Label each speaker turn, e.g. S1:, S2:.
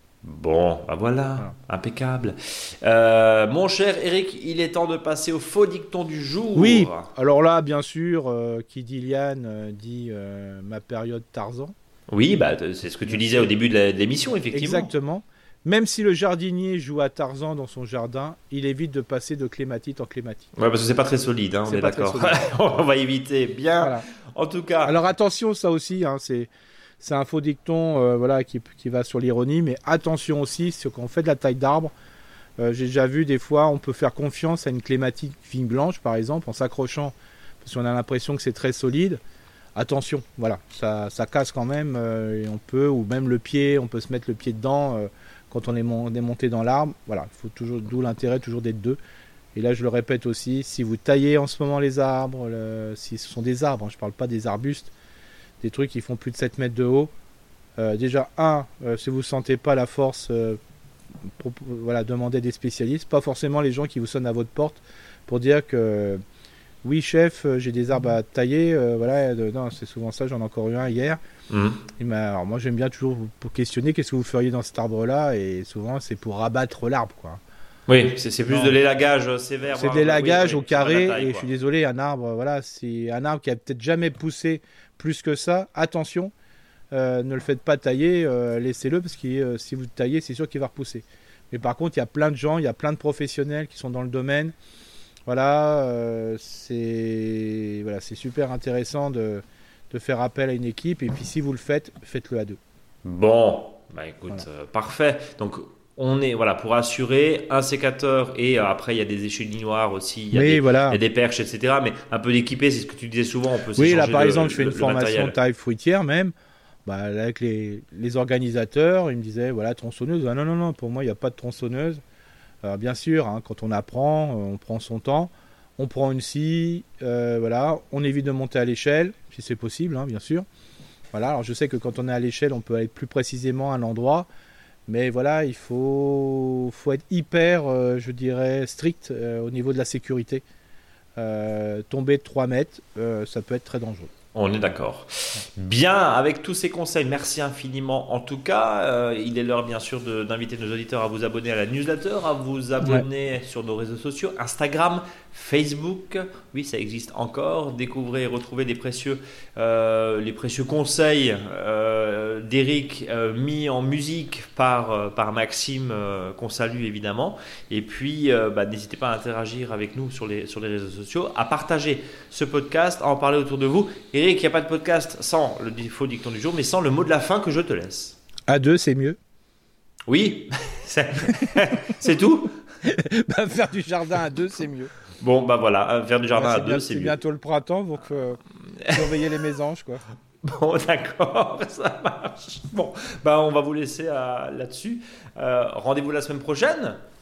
S1: Bon, bah voilà, impeccable. mon cher Eric, il est temps de passer au faux dicton du jour.
S2: Oui, alors là, bien sûr, qui dit Liane dit ma période Tarzan.
S1: Oui, bah, c'est ce que tu disais au début de l'émission, effectivement.
S2: Exactement. Même si le jardinier joue à Tarzan dans son jardin, il évite de passer de clématite en clématite.
S1: Ouais, parce que c'est pas très solide, hein, on est, d'accord. on va éviter. Bien. En tout cas.
S2: Alors attention, ça aussi, hein, c'est c'est un faux dicton, euh, voilà, qui, qui, va sur l'ironie, mais attention aussi, c'est qu'on fait de la taille d'arbre. Euh, j'ai déjà vu des fois, on peut faire confiance à une clématite vigne blanche, par exemple, en s'accrochant, parce qu'on a l'impression que c'est très solide. Attention, voilà, ça, ça casse quand même, euh, et on peut, ou même le pied, on peut se mettre le pied dedans quand on est, monté dans l'arbre. Voilà, il faut toujours, d'où l'intérêt toujours d'être deux. Et là, je le répète aussi, si vous taillez en ce moment les arbres, si ce sont des arbres, hein, je ne parle pas des arbustes, des trucs qui font plus de 7 mètres de haut, euh, déjà, un, euh, si vous ne sentez pas la force, euh, voilà, demandez des spécialistes, pas forcément les gens qui vous sonnent à votre porte pour dire que oui chef, j'ai des arbres à tailler, voilà, non, c'est souvent ça, j'en ai encore eu un hier. Mhm. alors moi j'aime bien toujours pour questionner qu'est-ce que vous feriez dans cet arbre-là? Et souvent c'est pour rabattre l'arbre quoi.
S1: Oui, c'est plus de l'élagage sévère.
S2: C'est de l'élagage au carré et je suis désolé, un arbre, voilà, c'est un arbre qui a peut-être jamais poussé plus que ça. Attention, euh, ne le faites pas tailler, euh, laissez-le parce que euh, si vous taillez, c'est sûr qu'il va repousser. Mais par contre, il y a plein de gens, il y a plein de professionnels qui sont dans le domaine. Voilà, c'est voilà, c'est super intéressant de, de faire appel à une équipe. Et puis si vous le faites, faites-le à deux.
S1: Bon, bah écoute, euh, parfait. Donc on est voilà pour assurer un sécateur et euh, après il y a des échellinoirs aussi, il y, a des, voilà. il y a des perches etc. Mais un peu d'équipé, c'est ce que tu disais souvent. On peut
S2: oui, là par exemple, je fais une formation taille fruitière même. Bah, avec les, les, organisateurs, ils me disaient voilà tronçonneuse. Ah, non non non, pour moi il n'y a pas de tronçonneuse. Alors, bien sûr, hein, quand on apprend, euh, on prend son temps on prend une scie, euh, voilà, on évite de monter à l'échelle, si c'est possible, hein, bien sûr. Voilà, je sais que quand on est à l'échelle, on peut aller plus précisément à l'endroit, mais voilà, il faut, être hyper, euh, je dirais, strict euh, au niveau de la sécurité. tomber de 3 mètres, ça peut être très dangereux.
S1: On est d'accord. Bien, avec tous ces conseils, merci infiniment. En tout cas, euh, il est l'heure bien sûr d'inviter nos auditeurs à vous abonner à la newsletter, à vous abonner sur nos réseaux sociaux, Instagram, Facebook. Oui, ça existe encore. Découvrez et retrouvez des précieux, euh, les précieux conseils euh, d'Eric mis en musique par, par Maxime, qu'on salue évidemment. Et puis, bah, n'hésitez pas à interagir avec nous sur les, sur les réseaux sociaux, à partager ce podcast, à en parler autour de vous. Et qu'il n'y a pas de podcast sans le faux dicton du jour, mais sans le mot de la fin que je te laisse.
S2: À deux, c'est mieux.
S1: Oui, c'est tout.
S2: bah, faire du jardin à deux, c'est mieux.
S1: Bon, bah voilà, faire du jardin à deux, c'est mieux.
S2: C'est bientôt le printemps, donc euh, surveillez les mésanges, quoi.
S1: Bon, d'accord, ça marche. Bon, bah on va vous laisser euh, là-dessus. Euh, rendez-vous la semaine prochaine.